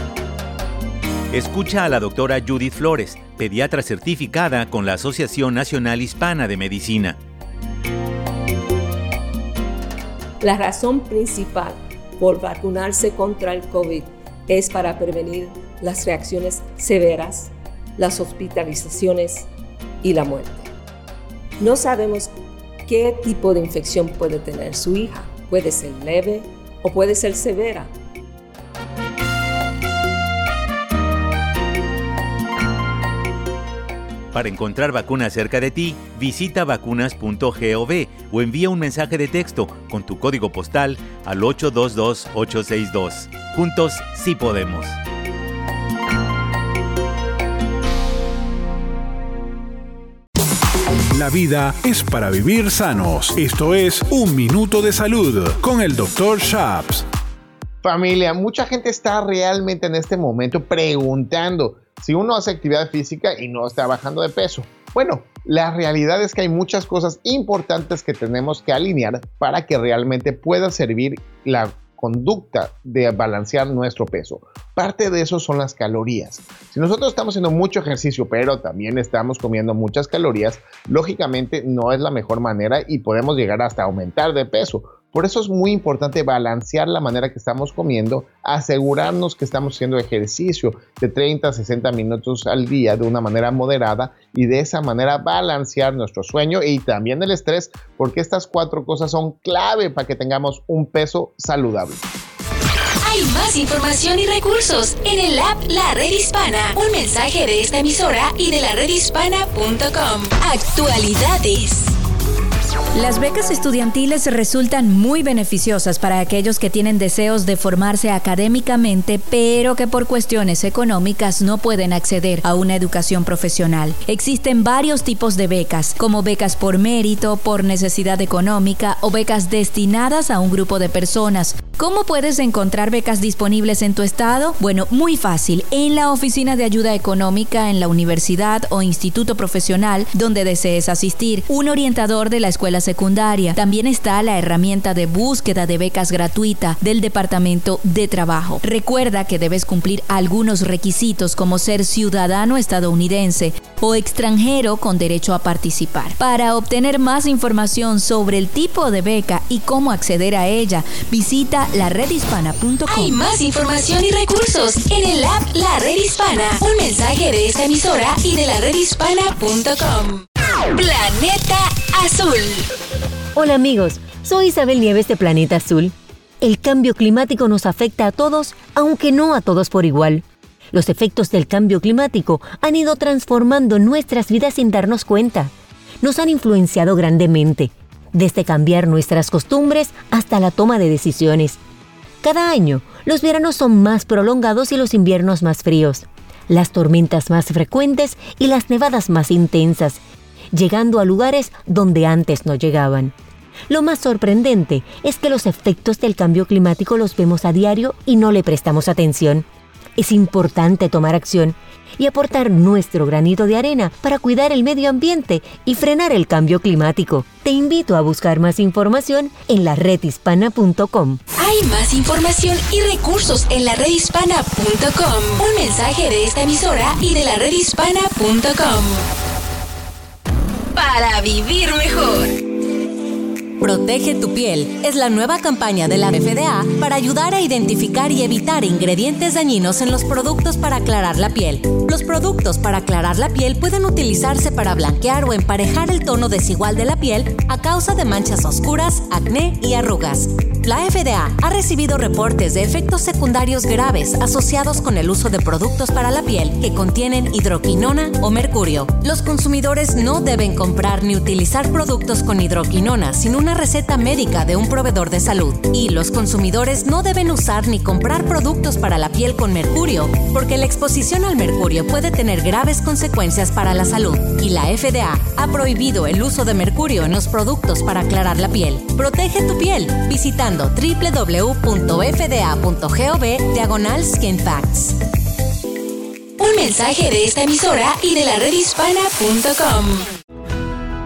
Escucha a la doctora Judith Flores, pediatra certificada con la Asociación Nacional Hispana de Medicina. La razón principal por vacunarse contra el COVID es para prevenir las reacciones severas, las hospitalizaciones y la muerte. No sabemos qué tipo de infección puede tener su hija. Puede ser leve o puede ser severa. Para encontrar vacunas cerca de ti, visita vacunas.gov o envía un mensaje de texto con tu código postal al 822-862. Juntos sí podemos. La vida es para vivir sanos. Esto es Un Minuto de Salud con el Dr. Shaps. Familia, mucha gente está realmente en este momento preguntando si uno hace actividad física y no está bajando de peso. Bueno, la realidad es que hay muchas cosas importantes que tenemos que alinear para que realmente pueda servir la conducta de balancear nuestro peso. Parte de eso son las calorías. Si nosotros estamos haciendo mucho ejercicio, pero también estamos comiendo muchas calorías, lógicamente no es la mejor manera y podemos llegar hasta aumentar de peso. Por eso es muy importante balancear la manera que estamos comiendo, asegurarnos que estamos haciendo ejercicio de 30 a 60 minutos al día de una manera moderada y de esa manera balancear nuestro sueño y también el estrés, porque estas cuatro cosas son clave para que tengamos un peso saludable. Hay más información y recursos en el app La Red Hispana. Un mensaje de esta emisora y de la redhispana.com. Actualidades. Las becas estudiantiles resultan muy beneficiosas para aquellos que tienen deseos de formarse académicamente, pero que por cuestiones económicas no pueden acceder a una educación profesional. Existen varios tipos de becas, como becas por mérito, por necesidad económica o becas destinadas a un grupo de personas. ¿Cómo puedes encontrar becas disponibles en tu estado? Bueno, muy fácil. En la oficina de ayuda económica en la universidad o instituto profesional donde desees asistir, un orientador de la escuela secundaria. También está la herramienta de búsqueda de becas gratuita del Departamento de Trabajo. Recuerda que debes cumplir algunos requisitos como ser ciudadano estadounidense o extranjero con derecho a participar. Para obtener más información sobre el tipo de beca y cómo acceder a ella, visita laredhispana.com. Hay más información y recursos en el app La Red Hispana. Un mensaje de esta emisora y de la redhispana.com. Planeta Azul. Hola amigos, soy Isabel Nieves de Planeta Azul. El cambio climático nos afecta a todos, aunque no a todos por igual. Los efectos del cambio climático han ido transformando nuestras vidas sin darnos cuenta. Nos han influenciado grandemente, desde cambiar nuestras costumbres hasta la toma de decisiones. Cada año, los veranos son más prolongados y los inviernos más fríos, las tormentas más frecuentes y las nevadas más intensas, llegando a lugares donde antes no llegaban. Lo más sorprendente es que los efectos del cambio climático los vemos a diario y no le prestamos atención. Es importante tomar acción y aportar nuestro granito de arena para cuidar el medio ambiente y frenar el cambio climático. Te invito a buscar más información en la redhispana.com. Hay más información y recursos en la redhispana.com. Un mensaje de esta emisora y de la redhispana.com. Para vivir mejor. Protege tu piel es la nueva campaña de la FDA para ayudar a identificar y evitar ingredientes dañinos en los productos para aclarar la piel. Los productos para aclarar la piel pueden utilizarse para blanquear o emparejar el tono desigual de la piel a causa de manchas oscuras, acné y arrugas. La FDA ha recibido reportes de efectos secundarios graves asociados con el uso de productos para la piel que contienen hidroquinona o mercurio. Los consumidores no deben comprar ni utilizar productos con hidroquinona sin una receta médica de un proveedor de salud. Y los consumidores no deben usar ni comprar productos para la piel con mercurio, porque la exposición al mercurio puede tener graves consecuencias para la salud. Y la FDA ha prohibido el uso de mercurio en los productos para aclarar la piel. Protege tu piel visitando www.fda.gov diagonal skin facts. Un mensaje de esta emisora y de la redhispana.com.